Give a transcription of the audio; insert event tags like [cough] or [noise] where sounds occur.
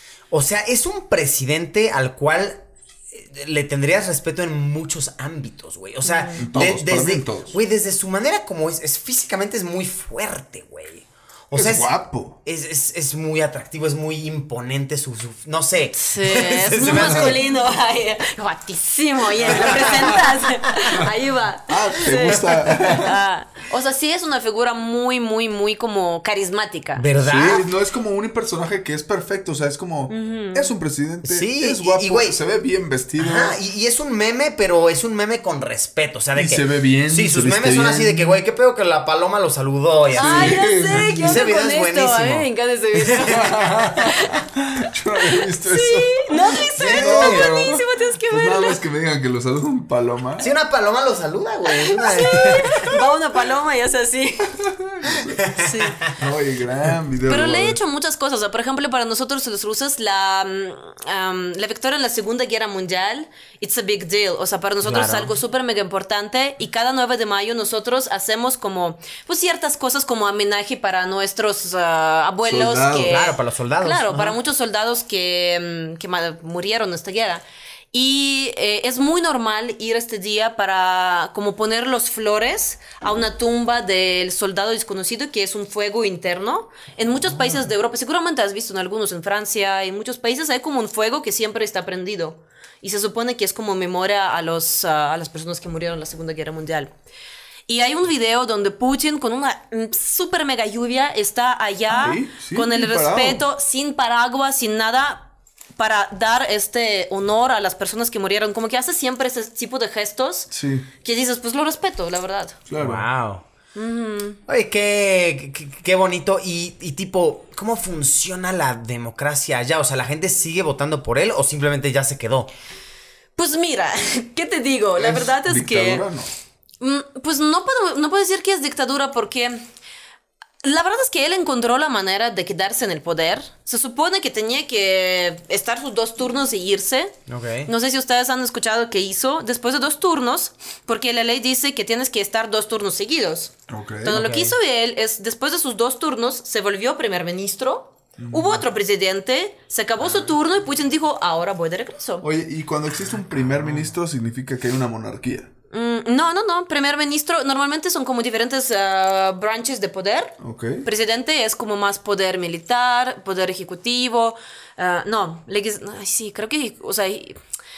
o sea, es un presidente al cual eh, le tendrías respeto en muchos ámbitos, güey. O sea, todos, de- desde, en todos. güey, desde su manera como es, es físicamente es muy fuerte, güey. O Es sea, es guapo. Es, es- es muy atractivo, es muy imponente su, su- no sé. Sí, [laughs] es muy me masculino. Ay, guatísimo, oye, lo presentas. [laughs] Ahí va. Ah, ¿te Sí. gusta? [laughs] Ah, o sea, sí es una figura muy, muy, muy como carismática. ¿Verdad? Sí, no es como un personaje que es perfecto, o sea, es como, es un presidente, Sí, es guapo, y, se ve bien vestido. Ajá, y, y es un meme, pero es un meme con respeto, o sea, de Y que... se ve bien, Sí, sus memes son así de que, güey, qué pedo que la paloma lo saludó y así. Ay, ya sé, ¿qué Ese video con es esto? buenísimo. A mí me encanta ese video. [laughs] Yo no había visto eso. ¿No has visto Sí, eso? no, buenísimo, tienes que Pues nada verlo. más que me digan que lo saluda un paloma. Sí, una paloma lo saluda, güey. [laughs] una- Va una paloma y hace así. Sí. Oye, gran video. Pero le he hecho muchas cosas. O sea, por ejemplo, para nosotros los rusos, la, am, la victoria en la Segunda Guerra Mundial, it's a big deal. O sea, para nosotros Claro. es algo súper mega importante. Y cada 9 de mayo nosotros hacemos como, pues ciertas cosas como homenaje para nuestros ah, abuelos. Soldados. que, Claro, para los soldados. Claro, Ajá. para muchos soldados que, mm, que murieron en esta guerra. Y eh, es muy normal ir este día para como poner los flores a una tumba del soldado desconocido, que es un fuego interno. En muchos países de Europa, seguramente has visto en algunos, en Francia, en muchos países hay como un fuego que siempre está prendido. Y se supone que es como memoria a, los, ah, a las personas que murieron en la Segunda Guerra Mundial. Y hay un video donde Putin con una mm, super mega lluvia está allá Sí, sí, con el bien parado. respeto, sin paraguas, sin nada, para dar este honor a las personas que murieron. Como que hace siempre ese tipo de gestos Sí, que dices, pues lo respeto, la verdad. claro. Wow. Oye, qué, qué, qué bonito. Y, y tipo, ¿cómo funciona la democracia allá? O sea, ¿la gente sigue votando por él o simplemente ya se quedó? Pues mira, [laughs] ¿qué te digo? La ¿Es verdad es que... No. Mm, Pues no puedo, no puedo decir que es dictadura porque la verdad es que él encontró la manera de quedarse en el poder. Se supone que tenía que estar sus dos turnos y irse. No sé si ustedes han escuchado qué hizo después de dos turnos, porque la ley dice que tienes que estar dos turnos seguidos. Ok. Entonces lo que hizo él es, después de sus dos turnos, se volvió primer ministro. Hubo otro presidente, se acabó su turno y Putin dijo, ahora voy de regreso. Oye, y cuando existe un primer ministro significa que hay una monarquía. Mm, no, no, no. Primer ministro normalmente son como diferentes ah, branches de poder. Presidente es como más poder militar, poder ejecutivo. ah, no, ay, sí, creo que, o sea,